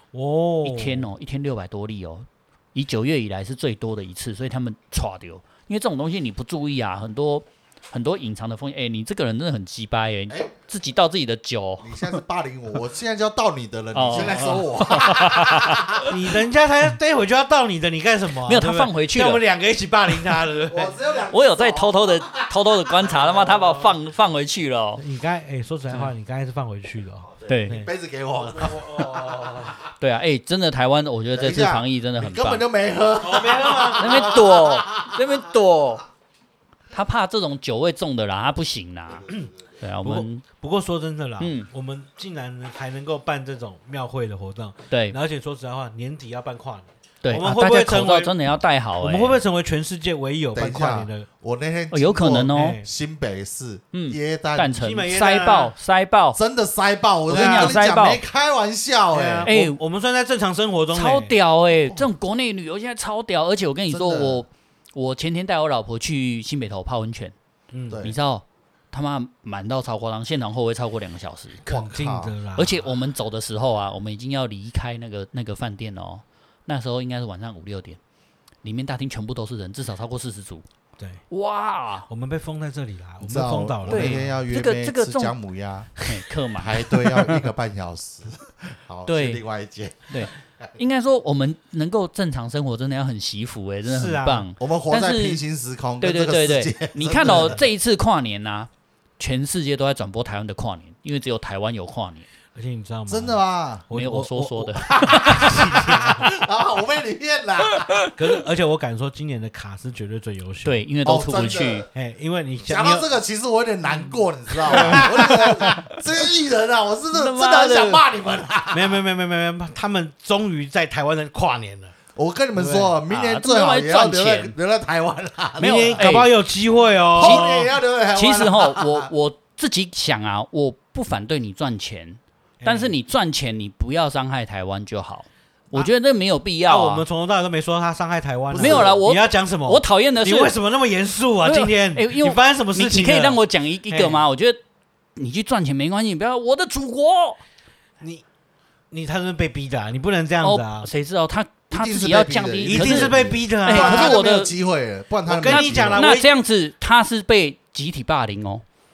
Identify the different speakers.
Speaker 1: 哦
Speaker 2: 一天哦，一天六百多例哦，以九月以来是最多的一次，所以他们歘丢，因为这种东西你不注意啊，很多很多隐藏的风险，哎，你这个人真的很鸡掰哎，
Speaker 3: 哎
Speaker 2: 自己倒自己的酒，
Speaker 3: 你现在是霸凌 我，我现在就要到你的了，
Speaker 2: 哦
Speaker 3: 你现在说 我，
Speaker 1: 你人家才待会就要到你的，你干什么啊、
Speaker 2: 没有
Speaker 1: 对
Speaker 2: 他
Speaker 1: 不对
Speaker 2: 放回去
Speaker 1: 像我们
Speaker 2: 了。
Speaker 1: 两个一起霸凌他了，对不对
Speaker 3: 我只有两，
Speaker 2: 我有在偷偷的、偷偷的观察，他妈他把我放放回去了哦、
Speaker 1: 你刚才哎、说实在话，你刚才是放回去的、哦。
Speaker 2: 对
Speaker 3: 杯子 给我，
Speaker 2: 对啊，哎、真的台湾，我觉得这
Speaker 3: 等一
Speaker 2: 次
Speaker 3: 下
Speaker 2: 防疫真的
Speaker 3: 你
Speaker 2: 很
Speaker 3: 根
Speaker 2: 棒
Speaker 3: 本。就哦没啊喝，
Speaker 2: 那边躲，那边躲。他怕这种酒味重的啦，他不行啦。 对啊，我们
Speaker 1: 不过说真的啦，
Speaker 2: 嗯
Speaker 1: 我们竟然还能够办这种庙会的活动，
Speaker 2: 对
Speaker 1: 而且说实在话，年底要办跨年，
Speaker 2: 对，
Speaker 1: 我们
Speaker 2: 啊
Speaker 1: 会
Speaker 2: 大
Speaker 1: 不
Speaker 2: 家
Speaker 1: 会
Speaker 2: 口
Speaker 1: 成
Speaker 2: 罩
Speaker 1: 为
Speaker 2: 真的要戴好
Speaker 1: 我
Speaker 2: 哎。
Speaker 1: 们会不会成为全世界唯一有办跨年的？
Speaker 3: 我那天
Speaker 2: 哦有可能哦
Speaker 1: 哎，
Speaker 3: 新北市
Speaker 2: 嗯
Speaker 3: 耶诞
Speaker 2: 蛋城
Speaker 1: 西门耶诞啊
Speaker 2: 塞爆塞爆，
Speaker 3: 真的塞爆，我
Speaker 2: 我跟你
Speaker 3: 讲
Speaker 2: 讲塞爆
Speaker 3: 没开玩笑
Speaker 1: 对啊
Speaker 3: 哎，
Speaker 2: 哎
Speaker 1: 我我们算在正常生活中、欸
Speaker 2: 超
Speaker 1: 屌。
Speaker 2: 屌哎！
Speaker 1: 哦
Speaker 2: 这种国内旅游现在超屌，而且我跟你说，
Speaker 3: 真的
Speaker 2: 我我前天带我老婆去新北头泡温泉，
Speaker 1: 嗯，
Speaker 3: 对
Speaker 2: 你知道他妈满到超夸张，现场后会超过两个小时。
Speaker 1: 肯定的
Speaker 3: 啊
Speaker 1: 啦。
Speaker 2: 而且我们走的时候啊，我们已经要离开那个那个饭店了哦。那时候应该是晚上五六点，里面大厅全部都是人，至少超过四十组。
Speaker 1: 对，
Speaker 2: 哇，
Speaker 1: 我们被封在这里啦，我
Speaker 3: 你
Speaker 1: 们
Speaker 3: 知
Speaker 1: 被
Speaker 3: 道
Speaker 1: 封岛了。
Speaker 3: 我那天要约
Speaker 2: 这个
Speaker 3: 妹
Speaker 2: 这个
Speaker 3: 吃
Speaker 2: 重
Speaker 3: 姜母鸭，
Speaker 2: 嘿客满。
Speaker 3: 排队要一个半小 时，好，
Speaker 2: 对
Speaker 3: 去另外一间。
Speaker 2: 应该说我们能够正常生活，真的要很惜福哎、真的
Speaker 1: 是啊
Speaker 2: 很棒。
Speaker 3: 我们活在
Speaker 2: 但是
Speaker 3: 平行时空，
Speaker 2: 对
Speaker 3: 跟这
Speaker 2: 对
Speaker 3: 个
Speaker 2: 对
Speaker 3: 世界
Speaker 2: 对，你看哦，这一次跨年呐、全世界都在转播台湾的跨年，因为只有台湾有跨年，
Speaker 1: 而且你知道吗？
Speaker 3: 真的吗？
Speaker 1: 我，
Speaker 2: 没有我说说的。
Speaker 3: 啊，我被你骗了，
Speaker 1: 我。可是，而且我敢说，今年的卡是绝对最优秀。，
Speaker 2: 对，因 为都出
Speaker 3: 哦
Speaker 2: 不
Speaker 3: 真
Speaker 2: 去。
Speaker 3: 的
Speaker 1: 哎，因为你想
Speaker 3: 讲到这个，其实我有点难过，你知道 吗？我觉得这些艺人啊，我是真的
Speaker 2: 他妈
Speaker 3: 真的
Speaker 2: 的
Speaker 3: 很想骂你们啊！
Speaker 1: 没有没有没有没有没有没有，他们终于在台湾的跨年了，
Speaker 3: 我跟你们说，明
Speaker 2: 啊
Speaker 3: 年最好也要留在留在台湾啦，
Speaker 2: 没有哎
Speaker 1: 明年搞不好有机会
Speaker 3: 后
Speaker 1: 哦。
Speaker 3: 年也要留在台湾啦。啊
Speaker 2: 其实哈，我 我自己想啊，我不反对你赚钱，
Speaker 1: 哎
Speaker 2: 但是你赚钱你不要伤害台湾就好。我觉得这没有必
Speaker 1: 那、
Speaker 2: 要、啊
Speaker 1: 啊我们从头到尾都没说他伤害台湾啊、
Speaker 2: 没有啦我
Speaker 1: 你要讲什么？
Speaker 2: 我讨厌的是
Speaker 1: 你为什么那么严肃啊？
Speaker 2: 没有
Speaker 1: 今天、
Speaker 2: 哎因为
Speaker 1: 你发生什么
Speaker 2: 你
Speaker 1: 事情哎
Speaker 2: 你
Speaker 1: 了？
Speaker 2: 可以让我讲一一个吗？我觉得你去赚钱没关系，你不要我的祖国
Speaker 1: 你你他是被逼的啊、你不能这样子
Speaker 2: 哦，！
Speaker 1: 啊
Speaker 2: 谁知道他他
Speaker 3: 一定
Speaker 2: 自
Speaker 3: 是
Speaker 2: 己要
Speaker 3: 被逼
Speaker 2: 降
Speaker 3: 的
Speaker 2: 低，
Speaker 1: 一
Speaker 2: 可
Speaker 1: 定是被逼的啊！
Speaker 2: 哎
Speaker 3: 不然
Speaker 2: 可
Speaker 3: 他
Speaker 2: 是
Speaker 3: 就
Speaker 2: 我
Speaker 3: 没
Speaker 2: 的
Speaker 3: 有机会了，不然他
Speaker 1: 我跟
Speaker 3: 没有
Speaker 1: 你
Speaker 3: 机
Speaker 1: 讲啦
Speaker 3: 会
Speaker 1: 我
Speaker 2: 那
Speaker 1: 一
Speaker 2: 这样子他是被集体霸凌哦，